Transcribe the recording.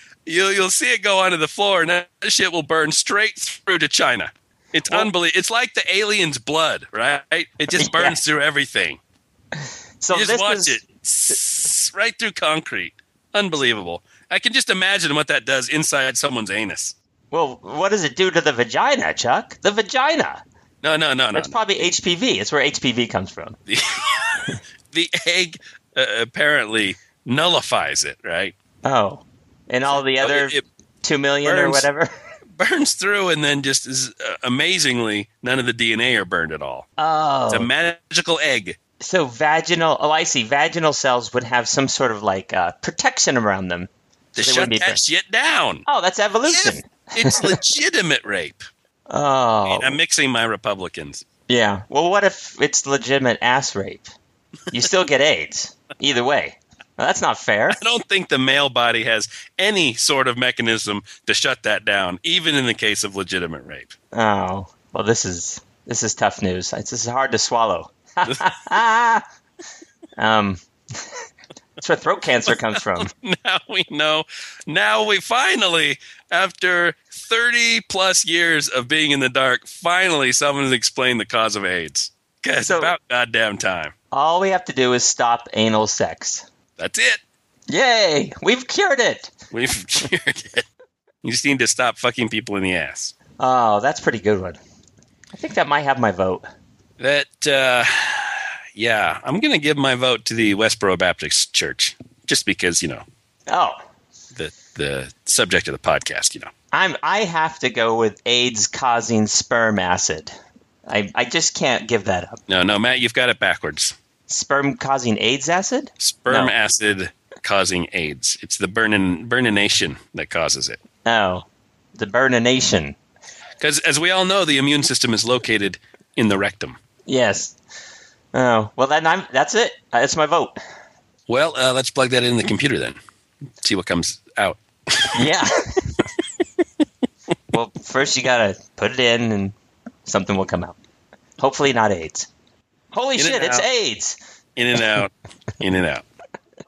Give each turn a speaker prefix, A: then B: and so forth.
A: you'll you'll see it go onto the floor, and that shit will burn straight through to China. It's
B: Well-
A: unbelievable. It's like the alien's blood, right? It just
B: Yeah.
A: burns through everything.
B: So
A: you
B: this
A: just watch
B: is,
A: it right through concrete. Unbelievable. I can just imagine what that does inside someone's anus.
B: Well, what does it do to the vagina, Chuck? The vagina.
A: No, no, no, no.
B: That's
A: no.
B: probably HPV. It's where HPV comes from.
A: The, the egg uh, apparently nullifies it, right?
B: Oh, and all the other
A: It, it
B: two million or whatever.
A: burns through, and then just is, uh, amazingly, none of the DNA are burned at all.
B: Oh,
A: It's a magical egg.
B: so vaginal. Oh, I see. Vaginal cells would have some sort of like uh, protection around them.
A: to
B: So
A: shut that
B: burned.
A: shit down.
B: Oh, that's evolution.
A: It's legitimate rape.
B: Oh,
A: I'm mixing my Republicans.
B: yeah. Well, what if it's legitimate ass rape? You still get AIDS. Either way. Well, that's not fair.
A: I don't think the male body has any sort of mechanism to shut that down, even in the case of legitimate rape.
B: Oh, well, this is this is tough news. It's, this is hard to swallow. um, that's where throat cancer comes from.
A: Now we know. Now we finally, after 30 plus years of being in the dark, finally someone has explained the cause of AIDS. It's
B: So-
A: about goddamn time.
B: All we have to do is stop anal sex.
A: That's it.
B: Yay! We've cured it.
A: We've cured it. You just need to stop fucking people in the ass.
B: Oh, that's a pretty good one. I think that might have my vote.
A: That, uh, yeah, I'm going to give my vote to the Westboro Baptist Church just because, you know,
B: Oh,
A: the the subject of the podcast. You know.
B: I'm I have to go with AIDS causing sperm acid. I I just can't give that up.
A: No, no, Matt, you've got it backwards.
B: Sperm causing AIDS acid?
A: Sperm
B: No.
A: acid causing AIDS. It's the burnin burnination that causes it.
B: Oh, the burnination.
A: Because as we all know, the immune system is located in the rectum.
B: Yes. Oh well, then I'm. That's it. Uh, That's my vote.
A: Well, uh, let's plug that in the computer then. See what comes out.
B: Yeah. well, first you gotta put it in, and something will come out. Hopefully not AIDS. Holy
A: In
B: shit! It's
A: out.
B: AIDS.
A: In and out. in and out.